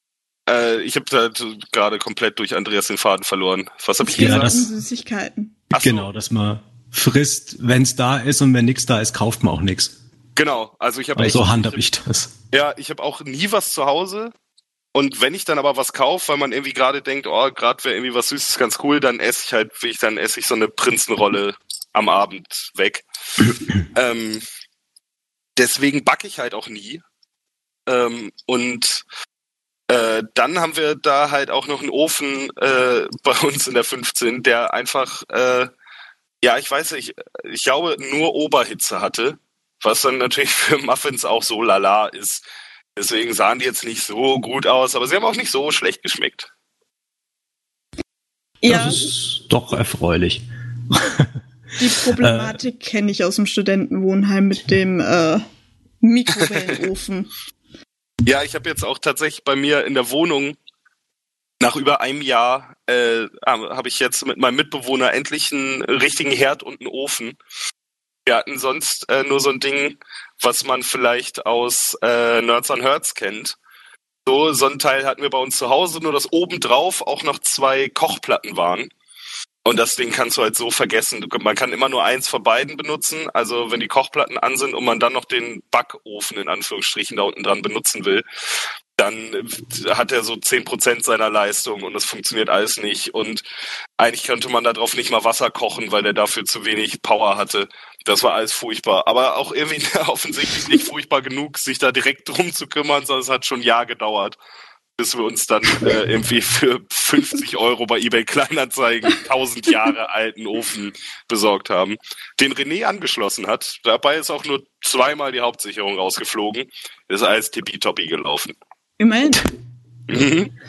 Äh, ich habe da gerade komplett durch Andreas den Faden verloren. Was habe ich Ja, gesagt? das- Süßigkeiten. Ach so. Genau, dass man frisst, wenn es da ist und wenn nichts da ist, kauft man auch nichts. Genau. Also ich habe Also echt, handhab ich das. ja, ich habe auch nie was zu Hause. Und wenn ich dann aber was kaufe, weil man irgendwie gerade denkt, oh, gerade wäre irgendwie was Süßes ganz cool, dann esse ich halt, wie ich dann esse ich so eine Prinzenrolle am Abend weg. ähm, deswegen backe ich halt auch nie. Ähm, und äh, dann haben wir da halt auch noch einen Ofen äh, bei uns in der 15, der einfach, äh, ja, ich weiß nicht, ich glaube, nur Oberhitze hatte, was dann natürlich für Muffins auch so lala ist. Deswegen sahen die jetzt nicht so gut aus, aber sie haben auch nicht so schlecht geschmeckt. Ja, Das ist doch erfreulich. die Problematik kenne ich aus dem Studentenwohnheim mit dem äh, Mikrowellenofen. Ja, ich habe jetzt auch tatsächlich bei mir in der Wohnung nach über einem Jahr äh, habe ich jetzt mit meinem Mitbewohner endlich einen richtigen Herd und einen Ofen. Wir hatten sonst äh, nur so ein Ding, was man vielleicht aus äh, Nerds on Herds kennt. So, so ein Teil hatten wir bei uns zu Hause, nur dass obendrauf auch noch zwei Kochplatten waren. Und das Ding kannst du halt so vergessen. Man kann immer nur eins von beiden benutzen. Also wenn die Kochplatten an sind und man dann noch den Backofen in Anführungsstrichen da unten dran benutzen will, dann hat er so 10% seiner Leistung und das funktioniert alles nicht. Und eigentlich könnte man darauf nicht mal Wasser kochen, weil der dafür zu wenig Power hatte. Das war alles furchtbar. Aber auch irgendwie offensichtlich nicht furchtbar genug, sich da direkt drum zu kümmern, sondern es hat schon ein Jahr gedauert, bis wir uns dann äh, irgendwie für 50 Euro bei eBay Kleinanzeigen 1000 Jahre alten Ofen besorgt haben, den René angeschlossen hat. Dabei ist auch nur zweimal die Hauptsicherung rausgeflogen. Ist alles tippitoppi gelaufen. Immerhin. Mhm.